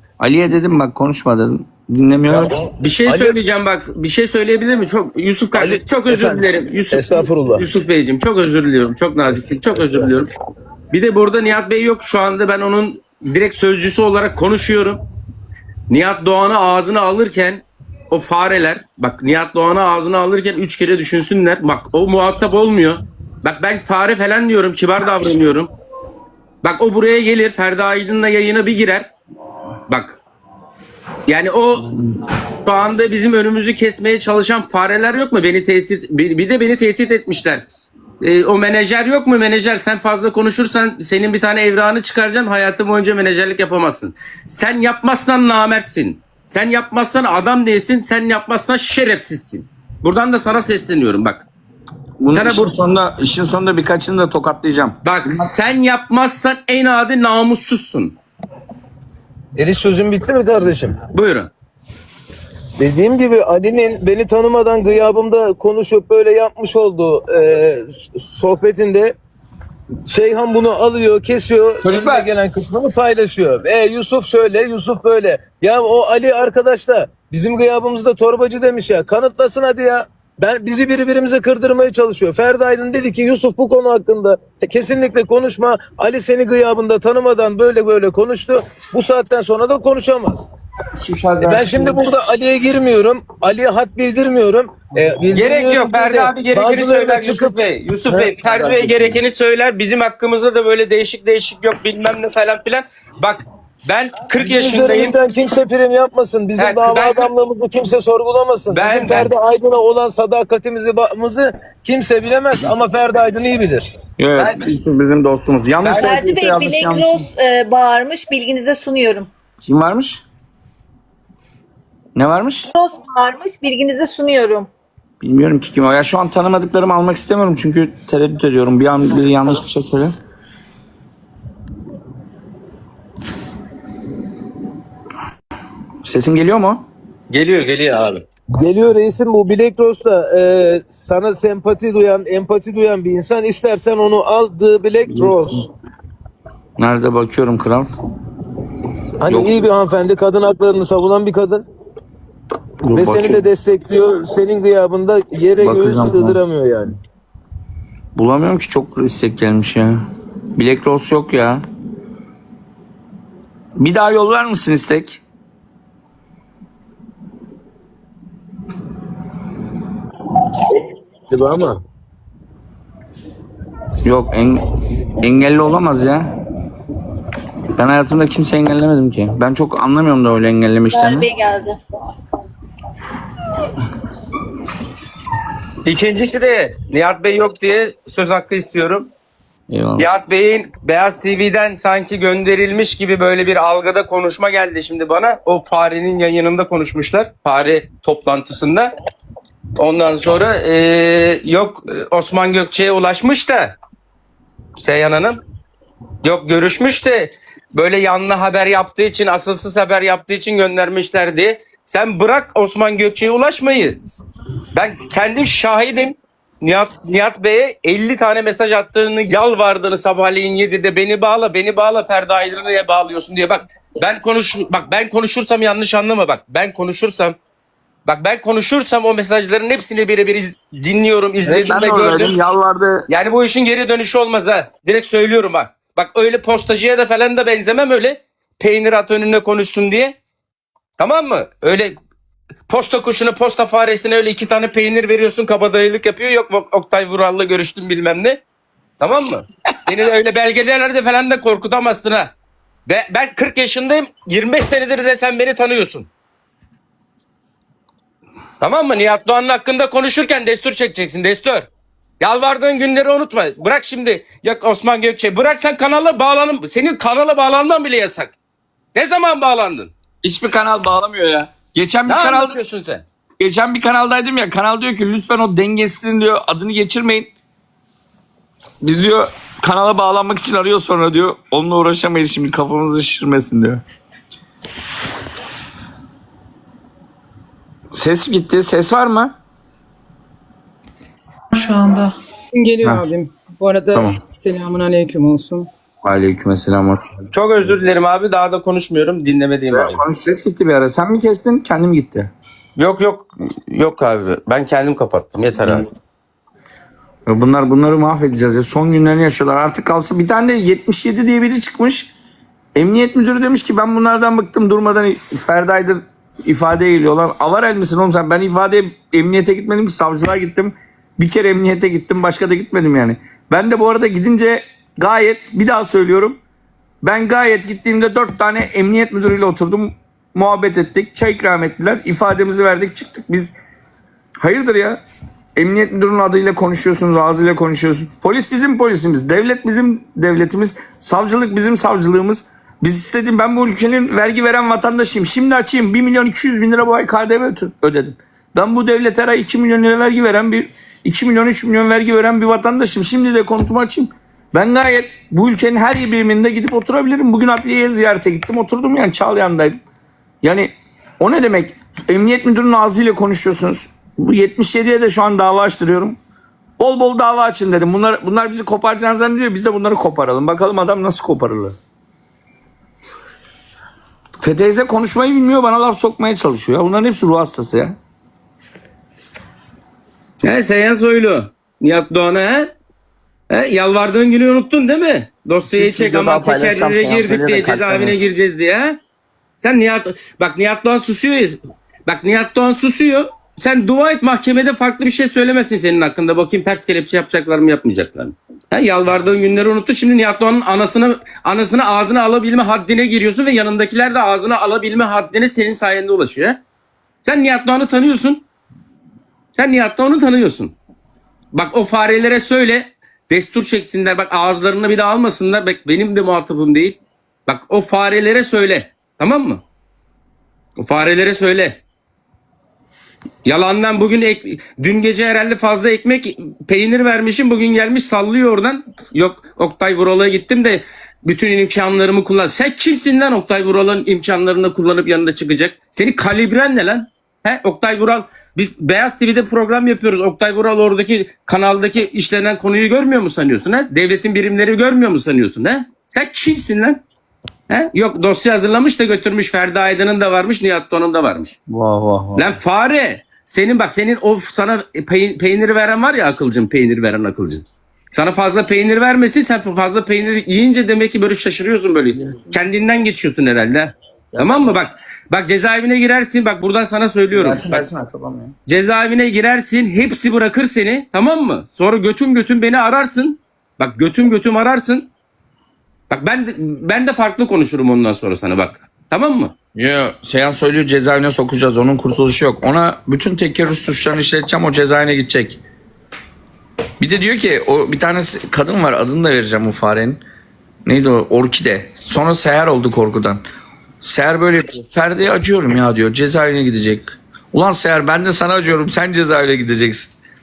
Ali'ye dedim bak konuşma dedim. Dinlemiyor. Bir şey Ali- söyleyeceğim bak. Bir şey söyleyebilir mi? Çok Yusuf kardeşim Ali- çok özür Efendim? dilerim. Yusuf Estağfurullah. Yusuf Beyciğim çok özür diliyorum. Çok naziksin. Çok özür diliyorum. Bir de burada Nihat Bey yok. Şu anda ben onun direkt sözcüsü olarak konuşuyorum. Nihat Doğan'ı ağzına alırken o fareler bak Nihat Doğan'ı ağzına alırken üç kere düşünsünler. Bak o muhatap olmuyor. Bak ben fare falan diyorum. Kibar davranıyorum. Bak o buraya gelir. Ferdi Aydın'la yayına bir girer. Bak yani o şu anda bizim önümüzü kesmeye çalışan fareler yok mu? Beni tehdit bir de beni tehdit etmişler. Ee, o menajer yok mu? Menajer sen fazla konuşursan senin bir tane evranı çıkaracağım. Hayatın boyunca menajerlik yapamazsın. Sen yapmazsan namertsin. Sen yapmazsan adam değilsin. Sen yapmazsan şerefsizsin. Buradan da sana sesleniyorum bak. Bunun Sana işin, bu- sonunda, işin sonunda birkaçını da tokatlayacağım. Bak sen yapmazsan en adi namussuzsun. Eriş sözün bitti mi kardeşim? Buyurun. Dediğim gibi Ali'nin beni tanımadan gıyabımda konuşup böyle yapmış olduğu e, sohbetinde Seyhan bunu alıyor, kesiyor, Çocuklar. önüne gelen kısmını paylaşıyor. E Yusuf şöyle, Yusuf böyle. Ya o Ali arkadaş da bizim gıyabımızda torbacı demiş ya. Kanıtlasın hadi ya. Ben bizi birbirimize kırdırmaya çalışıyor. Ferdi Aydın dedi ki Yusuf bu konu hakkında kesinlikle konuşma. Ali seni gıyabında tanımadan böyle böyle konuştu. Bu saatten sonra da konuşamaz. E ben şimdi burada Ali'ye girmiyorum. Ali'ye hat bildirmiyorum. E, Gerek yok. Ferdi abi gerekeni söyler çıkıp- Yusuf Bey. Yusuf? Bey, Ferdi Bey gerekeni söyler. Bizim hakkımızda da böyle değişik değişik yok bilmem ne falan filan. Bak ben 40 yaşındayım. Üzerimizden kimse prim yapmasın. Bizim Ha, dava ben- adamlığımızı kimse sorgulamasın. Ben- Bizim ben- Ferdi Aydın'a olan sadakatimizi bağımızı kimse bilemez ama Ferdi Aydın iyi bilir. Evet, Ben- Yusuf bizim dostumuz. Yanlış da Ferdi Bey yanlış, Black yanlış. Rose e, bağırmış bilginize sunuyorum. Kim varmış? Ne varmış? Rose bağırmış bilginize sunuyorum. Bilmiyorum ki kim o. Ya şu an tanımadıklarımı almak istemiyorum çünkü tereddüt ediyorum. Bir an biri yanlış bir şey söyle. Sesim geliyor mu? Geliyor geliyor abi. Geliyor reisim bu Black Rose'da e, sana sempati duyan, empati duyan bir insan. İstersen onu al The Black Rose. Nerede bakıyorum kral? Hani Yok. iyi bir hanımefendi, kadın haklarını savunan bir kadın. Dur, Ve seni de destekliyor. Senin gıyabında yere göğüs Bakacağım. sığdıramıyor yani. Bulamıyorum ki çok istek gelmiş ya. Black Rose yok ya. Bir daha yollar mısın istek? Gibi ama. Yok en, engelli olamaz ya. Ben hayatımda kimse engellemedim ki. Ben çok anlamıyorum da öyle engelleme işlerini. Bey geldi. İkincisi de Nihat Bey yok diye söz hakkı istiyorum. Eyvallah. Nihat Bey'in Beyaz TV'den sanki gönderilmiş gibi böyle bir algıda konuşma geldi şimdi bana. O farenin yayınında konuşmuşlar. Fare toplantısında. Ondan sonra eee, yok e, Osman Gökçe'ye ulaşmış da Seyhan Hanım. Yok görüşmüş de böyle yanlı haber yaptığı için asılsız haber yaptığı için göndermişler diye. Sen bırak Osman Gökçe'ye ulaşmayı. Ben kendim şahidim. Nihat, Nihat Bey'e 50 tane mesaj attığını, yalvardığını sabahleyin 7'de beni bağla, beni bağla Ferdi Aydın'ı niye bağlıyorsun diye bak. Ben konuş bak ben konuşursam yanlış anlama bak. Ben konuşursam bak ben konuşursam o mesajların hepsini birebir iz- dinliyorum, izledim Ben ve de gördüm. oradaydım. Yalvardı. Yani bu işin geri dönüşü olmaz ha. Direkt söylüyorum bak. Bak öyle postacıya da falan da benzemem öyle. Peynir at önüne konuşsun diye. Tamam mı? Öyle posta kuşuna posta faresine öyle iki tane peynir veriyorsun kabadayılık yapıyor. Yok Ok- Oktay Vural'la görüştüm bilmem ne. Tamam mı? Beni de öyle belgelerde falan da korkutamazsın ha. Be- ben 40 yaşındayım. 25 senedir de sen beni tanıyorsun. Tamam mı? Nihat Doğan'ın hakkında konuşurken destur çekeceksin. Destur. Yalvardığın günleri unutma. Bırak şimdi. Yok Osman Gökçe. Bırak sen kanala bağlanın. Senin kanala bağlanman bile yasak. Ne zaman bağlandın? Hiçbir kanal bağlamıyor ya. Geçen bir Ne kanal anlatıyorsun sen? geçen bir kanaldaydım ya. Kanal diyor ki lütfen o dengesizin diyor adını geçirmeyin. Biz diyor kanala bağlanmak için arıyor sonra diyor. Onunla uğraşamayız şimdi kafamızı şişirmesin diyor. Ses gitti. Ses var mı? Şu anda. Geliyor Ha. abim. Bu arada Tamam. selamun aleyküm olsun. Aleykümselam. Çok özür dilerim abi. Daha da konuşmuyorum. Dinlemediğim abi. Ses gitti bir ara. Sen mi kestin? Kendim gitti. Yok yok. Yok abi. Ben kendim kapattım. Yeter abi. Bunlar bunları mahvedeceğiz ya. Son günlerini yaşıyorlar. Artık kalsa bir tane de 77 diye biri çıkmış. Emniyet müdürü demiş ki ben bunlardan bıktım durmadan Ferdi Aydın ifadeye geliyorlar. Avar el misin oğlum sen? Ben ifadeye emniyete gitmedim ki savcılığa gittim. Bir kere emniyete gittim başka da gitmedim yani. Ben de bu arada gidince gayet bir daha söylüyorum. Ben gayet gittiğimde dört tane emniyet müdürüyle oturdum. Muhabbet ettik. Çay ikram ettiler. ifademizi verdik çıktık. Biz hayırdır ya? Emniyet müdürünün adıyla konuşuyorsunuz, ağzıyla konuşuyorsunuz. Polis bizim polisimiz, devlet bizim devletimiz, savcılık bizim savcılığımız. Biz istedim ben bu ülkenin vergi veren vatandaşıyım. Şimdi açayım 1 milyon 200 bin lira bu ay KDV ödedim. Ben bu devlete her ay 2 milyon lira vergi veren bir 2 milyon 3 milyon vergi veren bir vatandaşım. Şimdi de konutumu açayım. Ben gayet bu ülkenin her biriminde gidip oturabilirim. Bugün adliyeye ziyarete gittim oturdum yani Çağlayan'daydım. Yani o ne demek? Emniyet müdürünün ağzıyla konuşuyorsunuz. Bu 77'ye de şu an dava açtırıyorum. Bol bol dava açın dedim. Bunlar, bunlar bizi koparacağını zannediyor. Biz de bunları koparalım. Bakalım adam nasıl koparırlar. Teyze konuşmayı bilmiyor. Bana laf sokmaya çalışıyor. ya. Bunların hepsi ruh hastası ya. He Seyhan Soylu. Nihat Doğan'a he? He? Yalvardığın günü unuttun değil mi? Dosyayı Şu çek ama Seyhan girdik diye cezaevine gireceğiz diye he? Sen Nihat... Bak Nihat Doğan susuyor ya. Bak Nihat Doğan susuyor. Sen dua et mahkemede farklı bir şey söylemesin senin hakkında. Bakayım ters kelepçe yapacaklar mı yapmayacaklar mı? He? Yalvardığın günleri unuttun. Şimdi Nihat Doğan'ın anasını, anasını ağzına alabilme haddine giriyorsun ve yanındakiler de ağzına alabilme haddine senin sayende ulaşıyor. Sen Nihat Doğan'ı tanıyorsun. Sen Nihat Doğan'ı tanıyorsun. Bak o farelere söyle. Destur çeksinler. Bak ağızlarına bir daha almasınlar. Bak benim de muhatabım değil. Bak o farelere söyle. Tamam mı? O farelere söyle. Yalandan bugün ek, dün gece herhalde fazla ekmek peynir vermişim. Bugün gelmiş sallıyor oradan. Yok Oktay Vural'a gittim de bütün imkanlarımı kullan. Sen kimsin lan Oktay Vural'ın imkanlarını kullanıp yanında çıkacak? Seni kalibren ne lan? He? Oktay Vural biz Beyaz TV'de program yapıyoruz. Oktay Vural oradaki kanaldaki işlenen konuyu görmüyor mu sanıyorsun? He? Devletin birimleri görmüyor mu sanıyorsun? He? Sen kimsin lan? He? Yok dosya hazırlamış da götürmüş Ferdi Aydın'ın da varmış Nihat Doğan'ın da varmış. Vah vah vah. Lan fare senin bak senin o sana pey- peynir veren var ya akılcın peynir veren akılcın. Sana fazla peynir vermesin sen fazla peynir yiyince demek ki böyle şaşırıyorsun böyle. Kendinden geçiyorsun herhalde. Tamam mı bak bak cezaevine girersin bak buradan sana söylüyorum. Versin Bak, akrabam ya. cezaevine girersin hepsi bırakır seni tamam mı? Sonra götüm götüm beni ararsın. Bak götüm götüm ararsın. Bak ben de, ben de farklı konuşurum ondan sonra sana bak. Tamam mı? Yo, Seyhan söylüyor cezaevine sokacağız. Onun kurtuluşu yok. Ona bütün tekerrür suçlarını işleteceğim. O cezaevine gidecek. Bir de diyor ki o bir tane kadın var adını da vereceğim o farenin. Neydi o? Orkide. Sonra Seher oldu korkudan. Seher böyle. Ferdi'ye acıyorum ya diyor. Cezaevine gidecek. Ulan Seher ben de sana acıyorum. Sen cezaevine gideceksin.